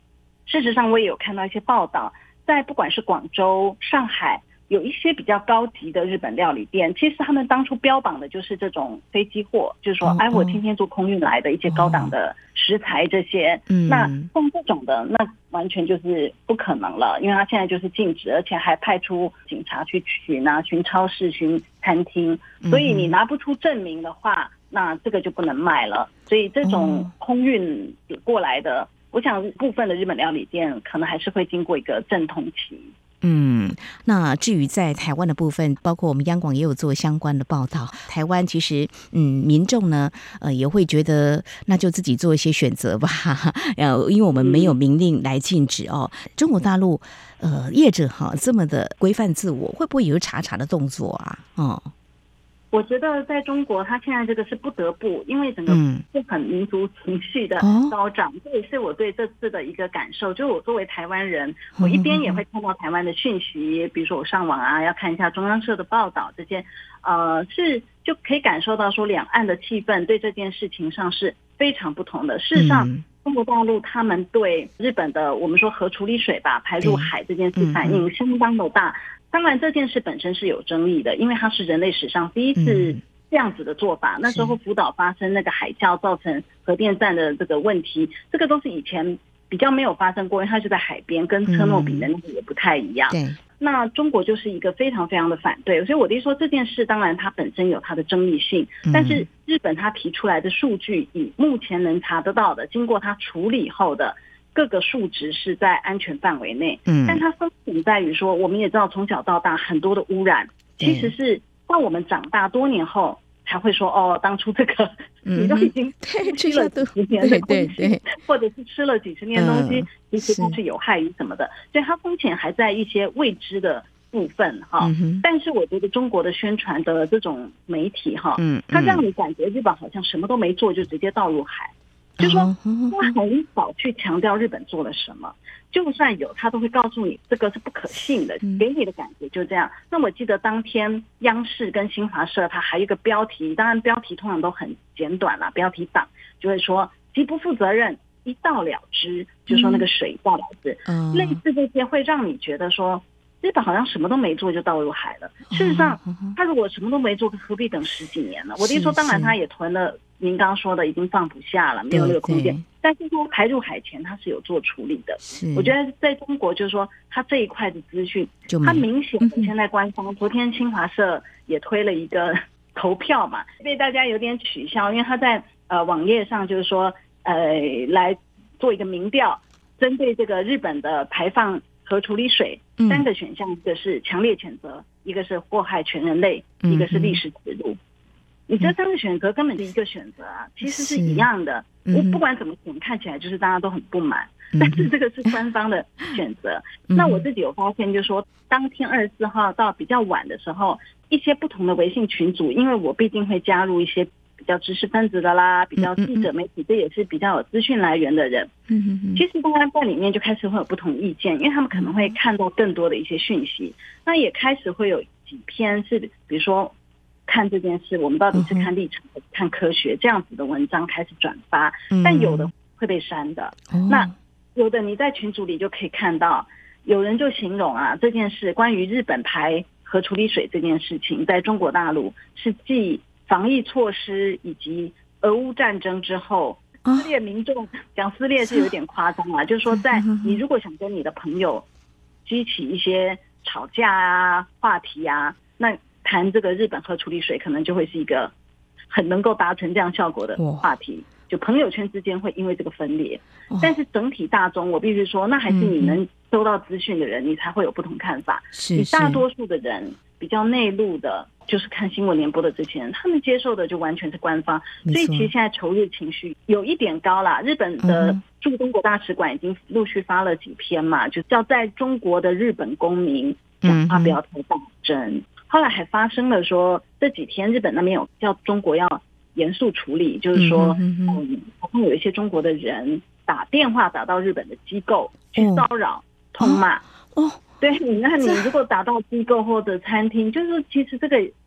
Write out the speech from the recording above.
事实上我也有看到一些报道，在不管是广州、上海。有一些比较高级的日本料理店，其实他们当初标榜的就是这种飞机货，就是说，哎，我天天坐空运来的一些高档的食材，这些，嗯。那像这种的，那完全就是不可能了，因为他现在就是禁止，而且还派出警察去巡啊，巡超市、巡餐厅，所以你拿不出证明的话，那这个就不能卖了。所以这种空运过来的，我想部分的日本料理店可能还是会经过一个阵痛期。嗯，那至于在台湾的部分，包括我们央广也有做相关的报道。台湾其实，嗯，民众呢，呃，也会觉得那就自己做一些选择吧。呃，因为我们没有明令来禁止哦。中国大陆，呃，业者哈这么的规范自我，会不会有查查的动作啊？哦，我觉得在中国，他现在这个是不得不，因为整个是很民族情绪的高涨，这也是我对这次的一个感受。就是我作为台湾人，我一边也会看到台湾的讯息，比如说我上网啊，要看一下中央社的报道，这些呃是就可以感受到说两岸的气氛对这件事情上是非常不同的。事实上，中国大陆他们对日本的我们说核处理水吧排入海这件事反应相当的大。当然，这件事本身是有争议的，因为它是人类史上第一次这样子的做法。嗯、那时候福岛发生那个海啸，造成核电站的这个问题，这个都是以前比较没有发生过，因为它就在海边，跟车诺比的那个也不太一样。那中国就是一个非常非常的反对，所以我的意思说这件事，当然它本身有它的争议性，但是日本它提出来的数据，以目前能查得到的，经过它处理后的。各个数值是在安全范围内，嗯，但它风险在于说，我们也知道从小到大很多的污染，其实是到我们长大多年后才会说，哦，当初这个你都已经 吃了几十年的东西，或者是吃了几十年的东西，其实都是有害于什么的，所以它风险还在一些未知的部分哈。但是我觉得中国的宣传的这种媒体哈，嗯，它让你感觉日本好像什么都没做就直接倒入海。就说他很少去强调日本做了什么，就算有，他都会告诉你这个是不可信的，给你的感觉就这样。那我记得当天央视跟新华社，它还有一个标题，当然标题通常都很简短啦，标题党就会说极不负责任，一到了之，就说那个水倒了之，类似这些会让你觉得说。日本好像什么都没做就倒入海了。事实上，他如果什么都没做，何必等十几年呢？我的意思说，当然他也囤了。您刚刚说的已经放不下了，没有那个空间。但是说排入海前，它是有做处理的。我觉得在中国，就是说它这一块的资讯，它明显现在官方昨天新华社也推了一个投票嘛，被大家有点取笑，因为他在呃网页上就是说呃来做一个民调，针对这个日本的排放。和处理水三个选项，一个是强烈谴责，一个是祸害全人类，一个是历史耻辱。你这三个选择根本就一个选择啊，其实是一样的。我不管怎么选，看起来就是大家都很不满，但是这个是官方的选择。那我自己有发现，就是说当天二十四号到比较晚的时候，一些不同的微信群组，因为我毕竟会加入一些。比较知识分子的啦，比较记者媒体，这也是比较有资讯来源的人。嗯嗯嗯。其实大家在里面就开始会有不同意见，因为他们可能会看到更多的一些讯息。那也开始会有几篇是，比如说看这件事，我们到底是看立场还是看科学这样子的文章开始转发，但有的会被删的。那有的你在群组里就可以看到，有人就形容啊，这件事关于日本排核处理水这件事情，在中国大陆是继。防疫措施以及俄乌战争之后，撕裂民众讲撕裂是有点夸张啊，就是说，在你如果想跟你的朋友激起一些吵架啊话题啊，那谈这个日本核处理水可能就会是一个很能够达成这样效果的话题。就朋友圈之间会因为这个分裂，但是整体大众，我必须说，那还是你能收到资讯的人，你才会有不同看法。你大多数的人比较内陆的。就是看新闻联播的这些人，他们接受的就完全是官方，所以其实现在仇日情绪有一点高啦。日本的驻中国大使馆已经陆续发了几篇嘛，就叫在中国的日本公民讲话不要太大声。后来还发生了说这几天日本那边有叫中国要严肃处理，就是说嗯，好像有一些中国的人打电话打到日本的机构去骚扰、痛骂。哦。对，那你如果打到机构或者餐厅，就是其实这个，